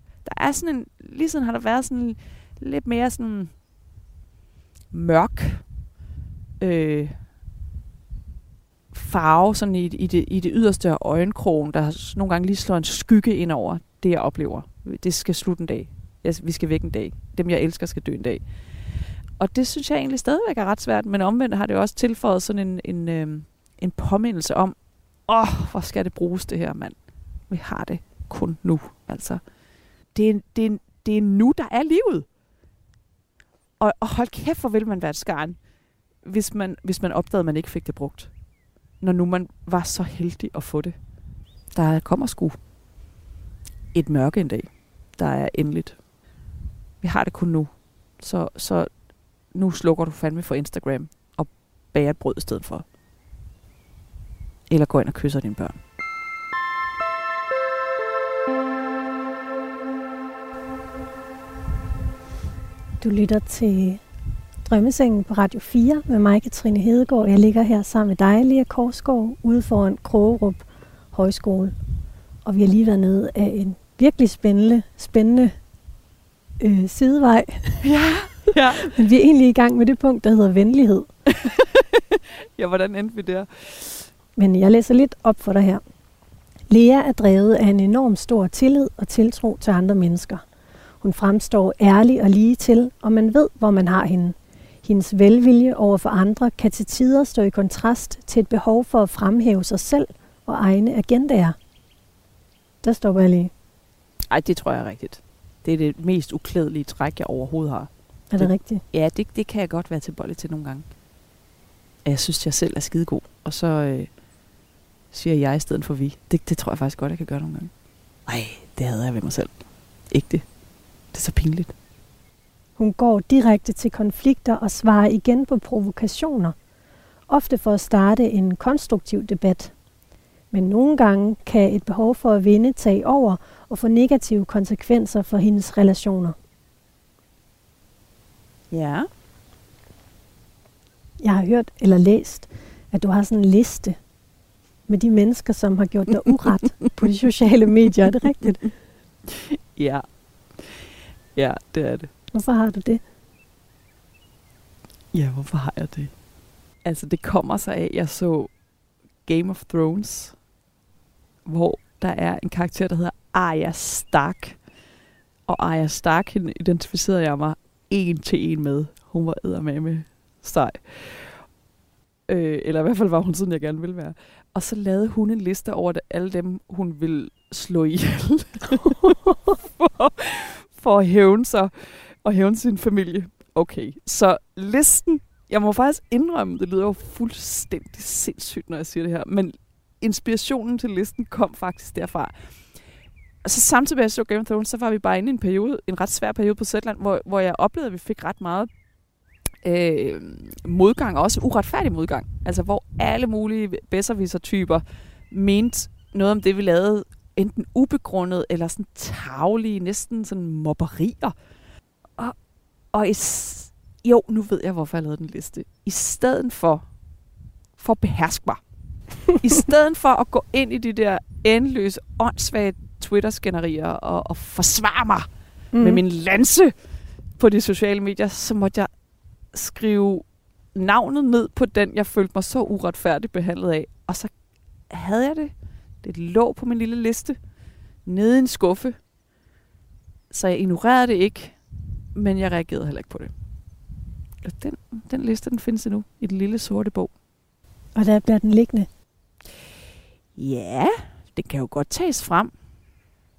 Der er sådan en, lige siden har der været sådan lidt mere sådan mørk øh, farve sådan i, i, det, i det yderste af øjenkrogen, der nogle gange lige slår en skygge ind over det, jeg oplever. Det skal slutte en dag. Vi skal væk en dag. Dem, jeg elsker, skal dø en dag. Og det synes jeg egentlig stadigvæk er ret svært, men omvendt har det også tilføjet sådan en, en, øh, en påmindelse om, åh, oh, hvor skal det bruges det her, mand. Vi har det kun nu, altså. Det er, det er, det er nu, der er livet. Og, og hold kæft, hvor vil man være et skarn, hvis man, hvis man opdagede, at man ikke fik det brugt. Når nu man var så heldig at få det. Der kommer sgu et mørke en dag, der er endeligt. Vi har det kun nu. Så, så nu slukker du fandme for Instagram og bager et brød i stedet for. Eller går ind og kysser dine børn. Du lytter til Drømmesengen på Radio 4 med mig, Katrine Hedegaard. Jeg ligger her sammen med dig, Lea Korsgaard, ude foran Krogerup Højskole. Og vi har lige været nede af en virkelig spændende, spændende øh, sidevej. Ja. ja. Men vi er egentlig i gang med det punkt, der hedder venlighed. ja, hvordan endte vi der? Men jeg læser lidt op for dig her. Lea er drevet af en enorm stor tillid og tiltro til andre mennesker. Hun fremstår ærlig og lige til, og man ved, hvor man har hende. Hendes velvilje over for andre kan til tider stå i kontrast til et behov for at fremhæve sig selv og egne agendaer. Der stopper jeg lige. Ej, det tror jeg er rigtigt. Det er det mest uklædelige træk, jeg overhovedet har. Er det, det rigtigt? Ja, det, det kan jeg godt være tilbøjelig til nogle gange. Jeg synes, jeg selv er skidegod. Og så øh, siger jeg i stedet for vi. Det, det tror jeg faktisk godt, jeg kan gøre nogle gange. Nej, det havde jeg ved mig selv. Ikke det. Det er så pinligt. Hun går direkte til konflikter og svarer igen på provokationer. Ofte for at starte en konstruktiv debat. Men nogle gange kan et behov for at vinde tage over og få negative konsekvenser for hendes relationer. Ja. Jeg har hørt eller læst, at du har sådan en liste med de mennesker, som har gjort dig uret på de sociale medier. Er det rigtigt? Ja. Ja, det er det. Hvorfor har du det? Ja, hvorfor har jeg det? Altså, det kommer sig af, at jeg så Game of Thrones, hvor der er en karakter, der hedder Arya Stark. Og Arya Stark, hende identificerede jeg mig en til en med. Hun var med steg. Øh, eller i hvert fald var hun sådan, jeg gerne ville være. Og så lavede hun en liste over det, alle dem, hun ville slå ihjel. for, at hævne sig og hævne sin familie. Okay, så listen, jeg må faktisk indrømme, det lyder jo fuldstændig sindssygt, når jeg siger det her, men inspirationen til listen kom faktisk derfra. Og så samtidig med, at jeg så Game of Thrones, så var vi bare inde i en periode, en ret svær periode på Zetland, hvor, hvor jeg oplevede, at vi fik ret meget øh, modgang, også uretfærdig modgang. Altså, hvor alle mulige bedserviser-typer mente noget om det, vi lavede, enten ubegrundet eller sådan tavlige, næsten sådan mobberier. Og, og i, jo, nu ved jeg, hvorfor jeg lavede den liste. I stedet for, for at beherske mig, i stedet for at gå ind i de der endeløse, åndssvage Twitter-skænderier og, og forsvare mig mm. med min lanse på de sociale medier, så måtte jeg skrive navnet ned på den, jeg følte mig så uretfærdigt behandlet af. Og så havde jeg det. Det lå på min lille liste. Nede i en skuffe. Så jeg ignorerede det ikke. Men jeg reagerede heller ikke på det. Og den, den liste, den findes endnu i den lille sorte bog. Og der bliver den liggende? Ja, det kan jo godt tages frem.